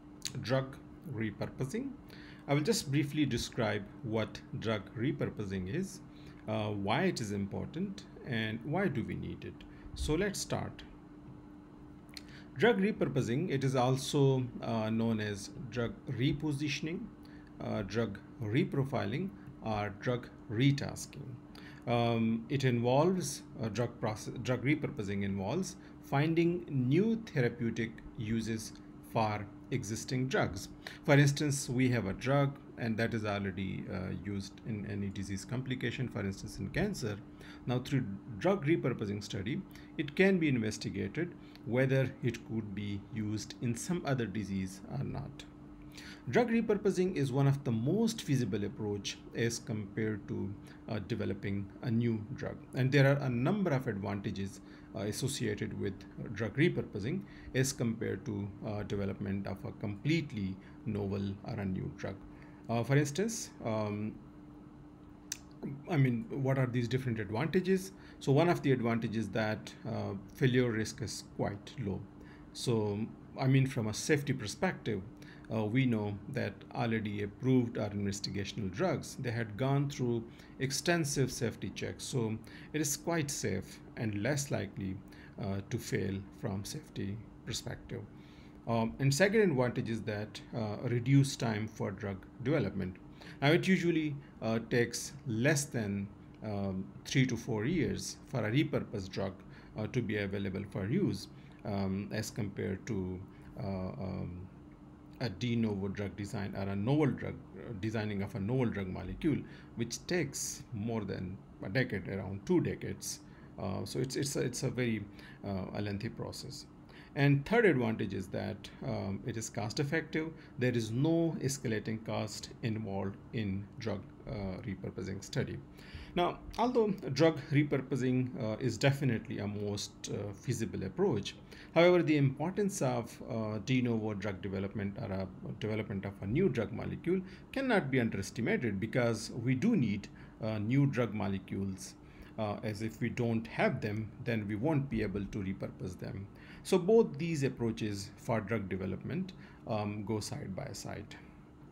drug repurposing. I will just briefly describe what drug repurposing is, uh, why it is important, and why do we need it. So let's start. Drug repurposing, it is also uh, known as drug repositioning, uh, drug reprofiling, or drug retasking. Um, it involves uh, drug process, drug repurposing involves finding new therapeutic uses for existing drugs. For instance, we have a drug and that is already uh, used in any disease complication, for instance, in cancer. Now, through drug repurposing study, it can be investigated whether it could be used in some other disease or not. Drug repurposing is one of the most feasible approach as compared to uh, developing a new drug. And there are a number of advantages uh, associated with drug repurposing as compared to uh, development of a completely novel or a new drug. Uh, for instance, um, I mean, what are these different advantages? So one of the advantages that uh, failure risk is quite low. So I mean, from a safety perspective, uh, we know that already approved or investigational drugs. They had gone through extensive safety checks so it is quite safe and less likely uh, to fail from safety perspective. Um, and second advantage is that uh, reduced time for drug development. Now it usually uh, takes less than um, three to four years for a repurposed drug uh, to be available for use um, as compared to uh, um, a de novo drug design or a novel drug uh, designing of a novel drug molecule which takes more than a decade around two decades. Uh, so it's it's a, it's a very uh, lengthy process. And third advantage is that um, it is cost effective. There is no escalating cost involved in drug uh, repurposing study now, although drug repurposing uh, is definitely a most uh, feasible approach, however, the importance of uh, de novo drug development or a development of a new drug molecule cannot be underestimated because we do need uh, new drug molecules. Uh, as if we don't have them, then we won't be able to repurpose them. So both these approaches for drug development um, go side by side